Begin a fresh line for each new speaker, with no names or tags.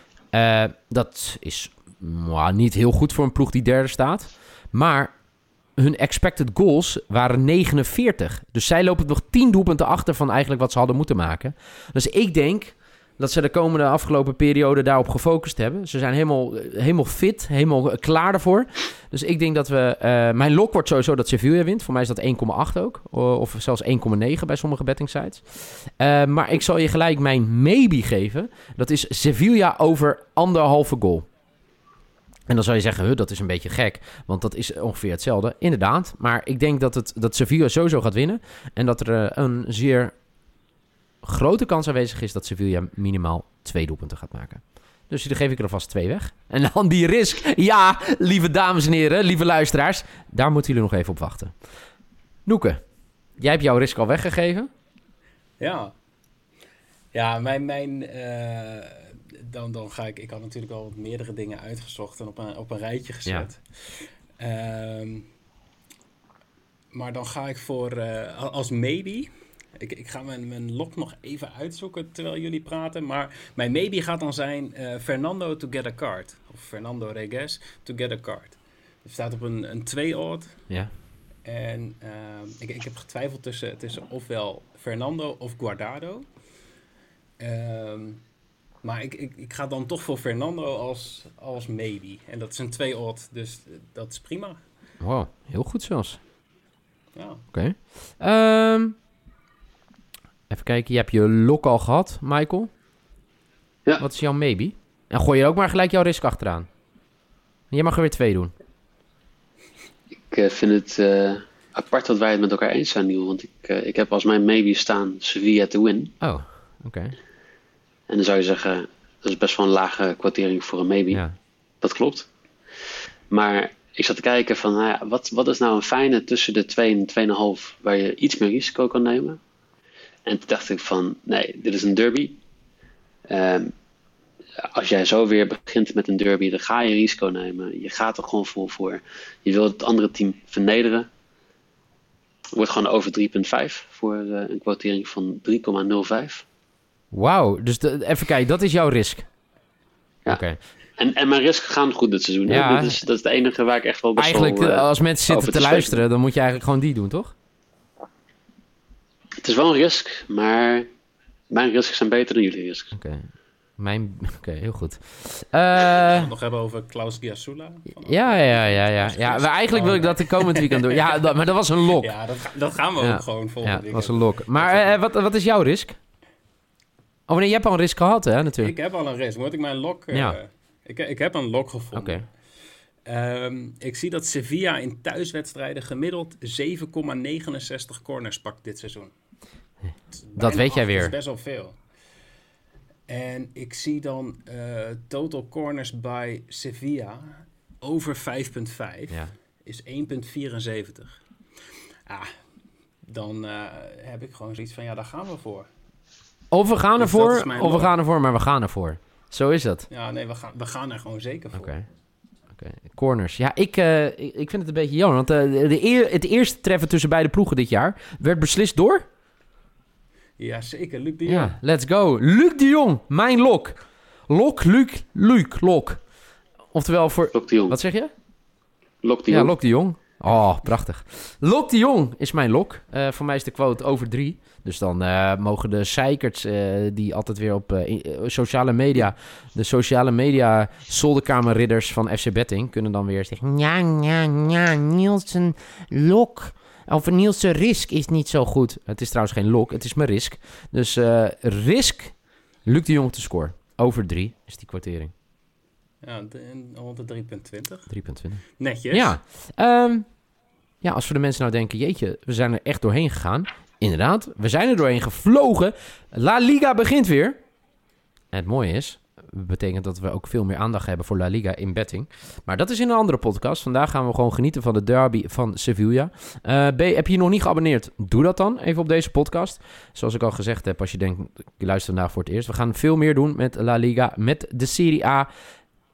Dat is niet heel goed voor een ploeg die derde staat. Maar hun expected goals waren 49. Dus zij lopen nog 10 doelpunten achter van eigenlijk wat ze hadden moeten maken. Dus ik denk dat ze de komende afgelopen periode daarop gefocust hebben. Ze zijn helemaal, helemaal fit, helemaal klaar daarvoor. Dus ik denk dat we... eh, mijn lok wordt sowieso dat Sevilla wint. Voor mij is dat 1,8 ook. Of zelfs 1,9 bij sommige betting sites. Eh, maar ik zal je gelijk mijn maybe geven. Dat is Sevilla over anderhalve goal. En dan zou je zeggen, dat is een beetje gek. Want dat is ongeveer hetzelfde. Inderdaad. Maar ik denk dat, het, dat Sevilla sowieso gaat winnen. En dat er eh, een zeer grote kans aanwezig is dat Sevilla minimaal twee doelpunten gaat maken. Dus dan geef ik er alvast twee weg. En dan die risk. Ja, lieve dames en heren, lieve luisteraars. Daar moeten jullie nog even op wachten. Noeke, jij hebt jouw risk al weggegeven.
Ja. Ja, mijn, mijn eh, dan, dan ga ik, ik had natuurlijk al meerdere dingen uitgezocht en op een, op een rijtje gezet. Ehm, maar dan ga ik voor, eh, als maybe, ik, ik ga mijn, mijn lok nog even uitzoeken terwijl jullie praten, maar mijn maybe gaat dan zijn eh, Fernando to get a card. Of Fernando Reges to get a card. Er staat op een, een 2-odd
Ja.
en ehm, ik, ik heb getwijfeld tussen, tussen ofwel Fernando of Guardado. Ehm, maar ik, ik, ik ga dan toch voor Fernando als, als maybe. En dat is een 2 odd, dus dat is prima.
Wow, heel goed zelfs.
Ja.
Oké. Ehm, even kijken, je hebt je lok al gehad, Michael.
Ja.
Wat is jouw maybe? En gooi je ook maar gelijk jouw risk achteraan. Jij mag er weer twee doen.
Ik eh, vind het eh, apart dat wij het met elkaar eens zijn, Niel. Want ik, eh, ik heb als mijn maybe staan Sevilla to win.
Oh, oké.
En dan zou je zeggen, dat is best wel een lage kwartering voor een maybe.
Ja.
Dat klopt. Maar ik zat te kijken van, nou ja, wat, wat is nou een fijne tussen de 2 en 2,5 waar je iets meer risico kan nemen? En toen dacht ik van, nee, dit is een derby. Ehm, als jij zo weer begint met een derby, dan ga je risico nemen. Je gaat er gewoon vol voor. Je wilt het andere team vernederen. Wordt gewoon over 3,5 voor eh, een kwartering van 3,05.
Wauw, dus de- even kijken, dat is jouw risk.
Ja.
Oké.
En, en mijn risk gaan goed dit seizoen. hè?
Ja.
Dit is, dat is het enige waar ik echt wel best
Eigenlijk,
wel... eh,
eh, als mensen zitten te
te
luisteren, dan moet je eigenlijk gewoon die doen, toch?
Het is wel een risk, maar mijn risks zijn beter dan jullie risks.
Oké. Mijn... Oké, heel goed.
Gaan
Eh
we het nog hebben over Klaus Giasula? Van-
ja, ja, ja, ja. ja maar eigenlijk wil ik dat de komend weekend doen. Ja, dat, maar dat was een lok.
Ja, dat, dat gaan we
Ja.
ook gewoon volgende
Ja,
weekend.
was een lok. Maar eh, wat, wat is jouw risk? Oh nee, je hebt al een risk gehad, hè, natuurlijk.
Ik heb al een risk. Moet ik mijn lok... eh,
Ja.
ik, ik heb een lok
Oké.
gevonden. Ehm, ik zie dat Sevilla in thuiswedstrijden gemiddeld 7,69 corners pakt dit seizoen.
Dat weet jij weer.
is best wel veel. En ik zie dan eh, total corners bij Sevilla over 5,5
Ja.
is 1,74. Ah, dan eh, heb ik gewoon zoiets van, ja, daar gaan we voor.
Of we gaan
Dus
ervoor, of we gaan ervoor, maar we gaan ervoor. Zo is dat.
Ja, nee, we gaan, we gaan er gewoon zeker voor.
Oké. Oké. Corners. Ja, ik, eh, ik, vind het een beetje jammer. Want eh, de eer, het eerste treffen tussen beide ploegen dit jaar werd beslist door...
Ja, zeker. Luc de Jong.
Ja, let's go. Luc de Jong, mijn lok. Lok, Luc, Luc, lok. Oftewel voor...
Lok de Jong.
Wat zeg je?
Lok de
Ja,
Jong.
Lok de Jong. Oh, prachtig. Lok de Jong is mijn lok. Eh, voor mij is de quote over drie. Dus dan eh, mogen de zeikerts eh, die altijd weer op sociale media... de sociale media zolderkamerridders van FC Betting... kunnen dan weer zeggen... Ja, ja, ja, Nielsen lok... Of Nielsen risk is niet zo goed. Het is trouwens geen lok, het is mijn risk. Dus risk, Luc de Jong te scoren. Over drie is die kwartering. 3,20.
Ja, rond de 3,20. Netjes.
Ja. Ehm, ja, als voor de mensen nou denken, jeetje, we zijn er echt doorheen gegaan. Inderdaad, we zijn er doorheen gevlogen. La Liga begint weer. En het mooie is, betekent dat we ook veel meer aandacht hebben voor La Liga in betting. Maar dat is in een andere podcast. Vandaag gaan we gewoon genieten van de derby van Sevilla. Eh, B, heb je je nog niet geabonneerd? Doe dat dan even op deze podcast. Zoals ik al gezegd heb, als je denkt, je luistert vandaag voor het eerst. We gaan veel meer doen met La Liga, met de Serie A.